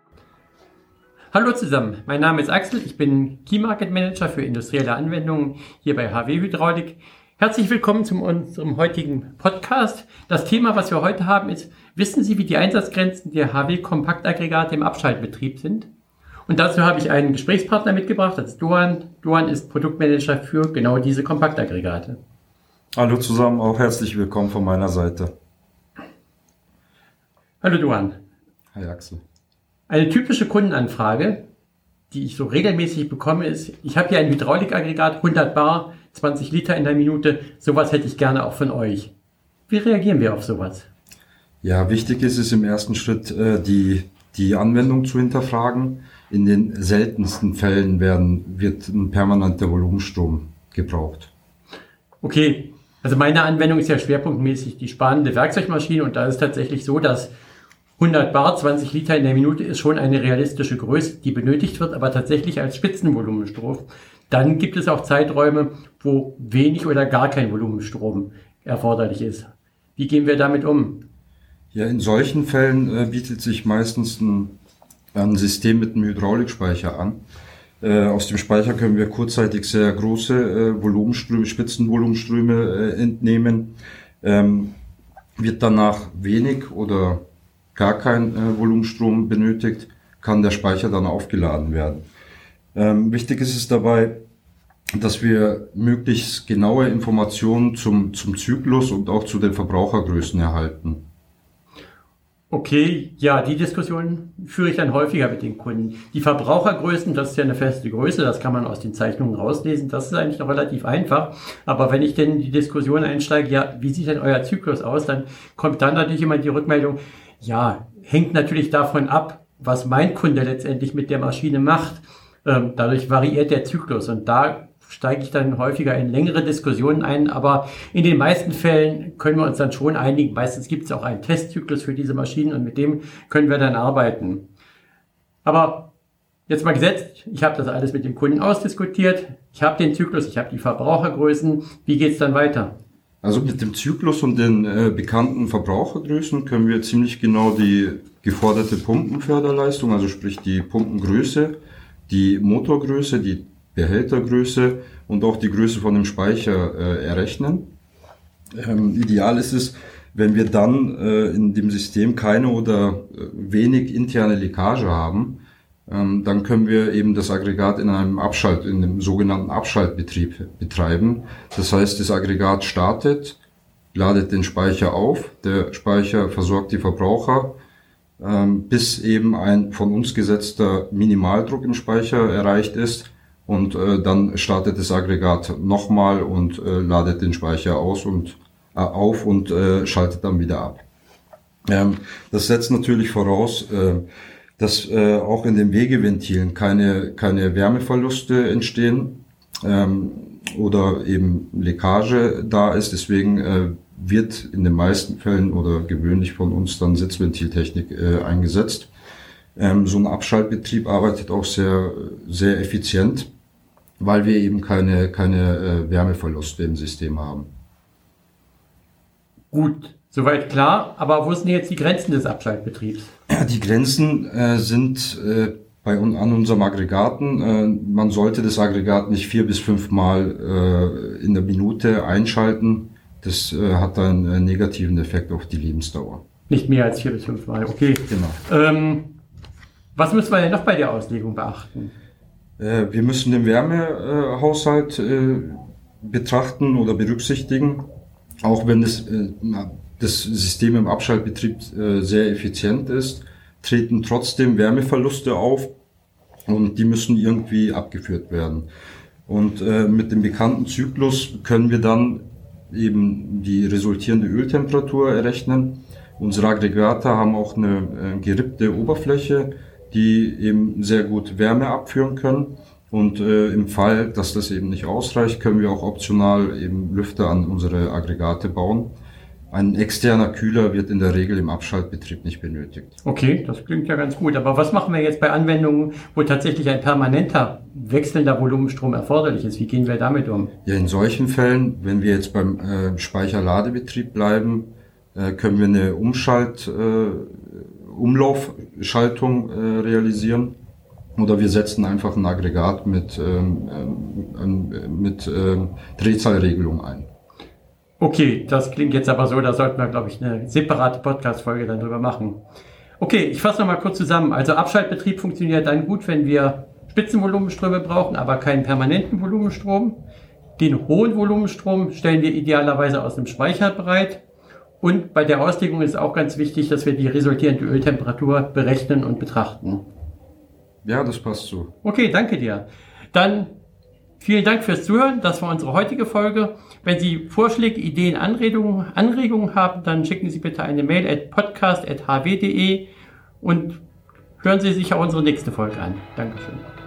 Hallo zusammen, mein Name ist Axel, ich bin Key Market Manager für industrielle Anwendungen hier bei HW Hydraulik. Herzlich willkommen zu unserem heutigen Podcast. Das Thema, was wir heute haben, ist, wissen Sie, wie die Einsatzgrenzen der HW Kompaktaggregate im Abschaltbetrieb sind? Und dazu habe ich einen Gesprächspartner mitgebracht, das ist Duan. Duan ist Produktmanager für genau diese Kompaktaggregate. Hallo zusammen, auch herzlich willkommen von meiner Seite. Hallo Duan. Hi Axel. Eine typische Kundenanfrage, die ich so regelmäßig bekomme, ist, ich habe hier ein Hydraulikaggregat, 100 Bar, 20 Liter in der Minute, sowas hätte ich gerne auch von euch. Wie reagieren wir auf sowas? Ja, wichtig ist es im ersten Schritt, äh, die, die Anwendung zu hinterfragen. In den seltensten Fällen werden, wird ein permanenter Volumenstrom gebraucht. Okay, also meine Anwendung ist ja schwerpunktmäßig die spannende Werkzeugmaschine und da ist es tatsächlich so, dass 100 Bar, 20 Liter in der Minute ist schon eine realistische Größe, die benötigt wird, aber tatsächlich als Spitzenvolumenstrom. Dann gibt es auch Zeiträume, wo wenig oder gar kein Volumenstrom erforderlich ist. Wie gehen wir damit um? Ja, in solchen Fällen äh, bietet sich meistens ein, ein System mit einem Hydraulikspeicher an. Äh, aus dem Speicher können wir kurzzeitig sehr große äh, Volumenströme, Spitzenvolumenströme äh, entnehmen. Ähm, wird danach wenig oder gar kein äh, Volumenstrom benötigt, kann der Speicher dann aufgeladen werden. Ähm, wichtig ist es dabei, dass wir möglichst genaue Informationen zum, zum Zyklus und auch zu den Verbrauchergrößen erhalten. Okay, ja, die Diskussion führe ich dann häufiger mit den Kunden. Die Verbrauchergrößen, das ist ja eine feste Größe, das kann man aus den Zeichnungen rauslesen, das ist eigentlich noch relativ einfach. Aber wenn ich denn in die Diskussion einsteige, ja, wie sieht denn euer Zyklus aus, dann kommt dann natürlich immer die Rückmeldung, ja, hängt natürlich davon ab, was mein Kunde letztendlich mit der Maschine macht. Ähm, dadurch variiert der Zyklus und da steige ich dann häufiger in längere Diskussionen ein, aber in den meisten Fällen können wir uns dann schon einigen. Meistens gibt es auch einen Testzyklus für diese Maschinen und mit dem können wir dann arbeiten. Aber jetzt mal gesetzt, ich habe das alles mit dem Kunden ausdiskutiert, ich habe den Zyklus, ich habe die Verbrauchergrößen, wie geht's dann weiter? Also mit dem Zyklus und den äh, bekannten Verbrauchergrößen können wir ziemlich genau die geforderte Pumpenförderleistung, also sprich die Pumpengröße, die Motorgröße, die Behältergröße und auch die Größe von dem Speicher äh, errechnen. Ähm, ideal ist es, wenn wir dann äh, in dem System keine oder äh, wenig interne Leckage haben, ähm, dann können wir eben das Aggregat in einem Abschalt, in einem sogenannten Abschaltbetrieb betreiben. Das heißt, das Aggregat startet, ladet den Speicher auf, der Speicher versorgt die Verbraucher, ähm, bis eben ein von uns gesetzter Minimaldruck im Speicher erreicht ist und äh, dann startet das Aggregat nochmal und äh, ladet den Speicher aus und äh, auf und äh, schaltet dann wieder ab. Ähm, das setzt natürlich voraus, äh, dass äh, auch in den Wegeventilen keine, keine Wärmeverluste entstehen ähm, oder eben Leckage da ist. Deswegen äh, wird in den meisten Fällen oder gewöhnlich von uns dann Sitzventiltechnik äh, eingesetzt. Ähm, so ein Abschaltbetrieb arbeitet auch sehr, sehr effizient weil wir eben keine, keine äh, Wärmeverluste im System haben. Gut, soweit klar. Aber wo sind jetzt die Grenzen des Abschaltbetriebs? Die Grenzen äh, sind äh, bei an unserem Aggregaten. Äh, man sollte das Aggregat nicht vier bis fünf Mal äh, in der Minute einschalten. Das äh, hat einen negativen Effekt auf die Lebensdauer. Nicht mehr als vier bis fünf Mal, okay. Genau. Ähm, was müssen wir denn noch bei der Auslegung beachten? Äh, wir müssen den Wärmehaushalt betrachten oder berücksichtigen, auch wenn äh, das System im Abschaltbetrieb sehr effizient ist, treten trotzdem Wärmeverluste auf und die müssen irgendwie abgeführt werden. Und mit dem bekannten Zyklus können wir dann eben die resultierende Öltemperatur errechnen. Unsere Aggregate haben auch eine gerippte Oberfläche, die eben sehr gut Wärme abführen können. Und äh, im Fall, dass das eben nicht ausreicht, können wir auch optional eben Lüfter an unsere Aggregate bauen. Ein externer Kühler wird in der Regel im Abschaltbetrieb nicht benötigt. Okay, das klingt ja ganz gut. Aber was machen wir jetzt bei Anwendungen, wo tatsächlich ein permanenter wechselnder Volumenstrom erforderlich ist? Wie gehen wir damit um? Ja, in solchen Fällen, wenn wir jetzt beim äh, Speicherladebetrieb bleiben, äh, können wir eine Umschalt, äh, Umlaufschaltung äh, realisieren. Oder wir setzen einfach ein Aggregat mit, ähm, ähm, mit ähm, Drehzahlregelung ein. Okay, das klingt jetzt aber so, da sollten wir, glaube ich, eine separate Podcast-Folge dann drüber machen. Okay, ich fasse nochmal kurz zusammen. Also Abschaltbetrieb funktioniert dann gut, wenn wir Spitzenvolumenströme brauchen, aber keinen permanenten Volumenstrom. Den hohen Volumenstrom stellen wir idealerweise aus dem Speicher bereit. Und bei der Auslegung ist auch ganz wichtig, dass wir die resultierende Öltemperatur berechnen und betrachten. Ja, das passt so. Okay, danke dir. Dann vielen Dank fürs Zuhören. Das war unsere heutige Folge. Wenn Sie Vorschläge, Ideen, Anregungen, Anregungen haben, dann schicken Sie bitte eine Mail at podcast.hw.de und hören Sie sich auch unsere nächste Folge an. Dankeschön.